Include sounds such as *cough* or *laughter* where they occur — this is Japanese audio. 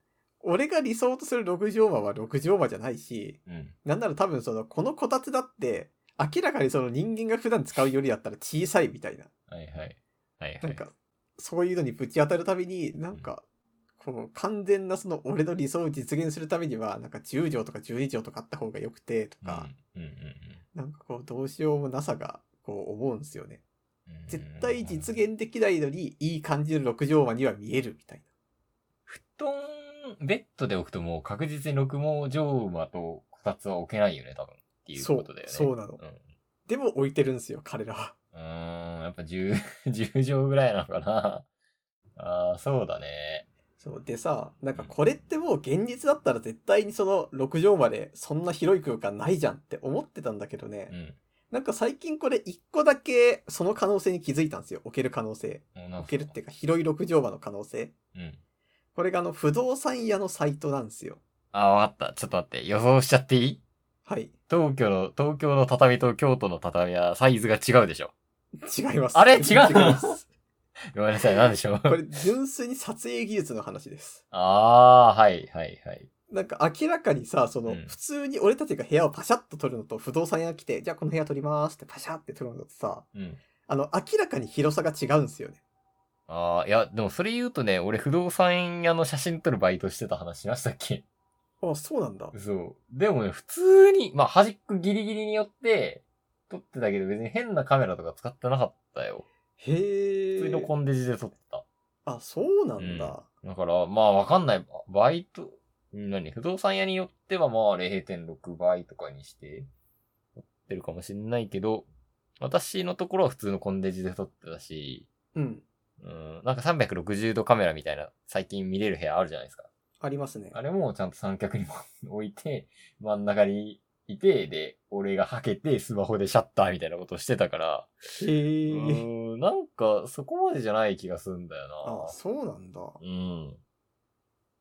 俺が理想とする6畳間は6畳間じゃないし、うん。なんなら多分その、このこたつだって、明らかにその人間が普段使うよりだったら小さいみたいな。はいはい。はいはい。なんか、そういうのにぶち当たるたびに、なんか、この完全なその俺の理想を実現するためには、なんか10畳とか12畳とかあった方が良くて、とか、うん、うんうんなんかこう、どうしようもなさが、こう思うんですよね。うんうん絶対実現できないのに、いい感じの6畳間には見えるみたい布団、ベッドで置くともう確実に六毛上馬とこたつは置けないよね、多分。っていうことだよね。そうそうなのうん。うな。でも置いてるんですよ、彼らは。ーん、やっぱ十、 *laughs* 十畳ぐらいなのかな。 *laughs* ああ、そうだね。そう。でさ、なんかこれってもう現実だったら絶対にその6畳までそんな広い空間ないじゃんって思ってたんだけどね。うん。なんか最近これ1個だけその可能性に気づいたんですよ。置ける可能性。もうなん置かけるっ。ていうか広い6畳間の可能性。うん。これがあの不動産屋のサイトなんですよ。ああ、わかった。ちょっと待って。予想しちゃっていいはい。東京の、東京の畳と京都の畳はサイズが違うでしょ。違います。あれ違うのい *laughs* ます。ごめんなさい、なんでしょう。これ純粋に撮影技術の話です。 *laughs* ああ、はい、はい、はい。なんか明らかにさ、その、うん普通に俺たちが部屋をパシャッと撮るのと不動産屋が来て、じゃあこの部屋撮りますってパシャって撮るのとさ、うん。あの、明らかに広さが違うんですよね。ああ、いや、でもそれ言うとね、俺不動産屋の写真撮るバイトしてた話しましたっけあ、そうなんだ。そう。でもね、普通に、まあ、端っこギリギリによって、撮ってたけど別に変なカメラとか使ってなかったよ。へえ。普通のコンデジで撮ってた。あ、そうなんだ。だから、まあ、わかんない。バイト、何不動産屋によっては、まあ、0.6倍とかにして、撮ってるかもしれないけど、私のところは普通のコンデジで撮ってたし、うん。うん、なんか360度カメラみたいな、最近見れる部屋あるじゃないですか。ありますね。あれもちゃんと三脚にも置いて、 *laughs* 真ん中にいて、で、俺がはけて、スマホでシャッターみたいなことしてたから、へうえ。ーん、なんか、そこまでじゃない気がするんだあよ、そうなんだ。な。うん。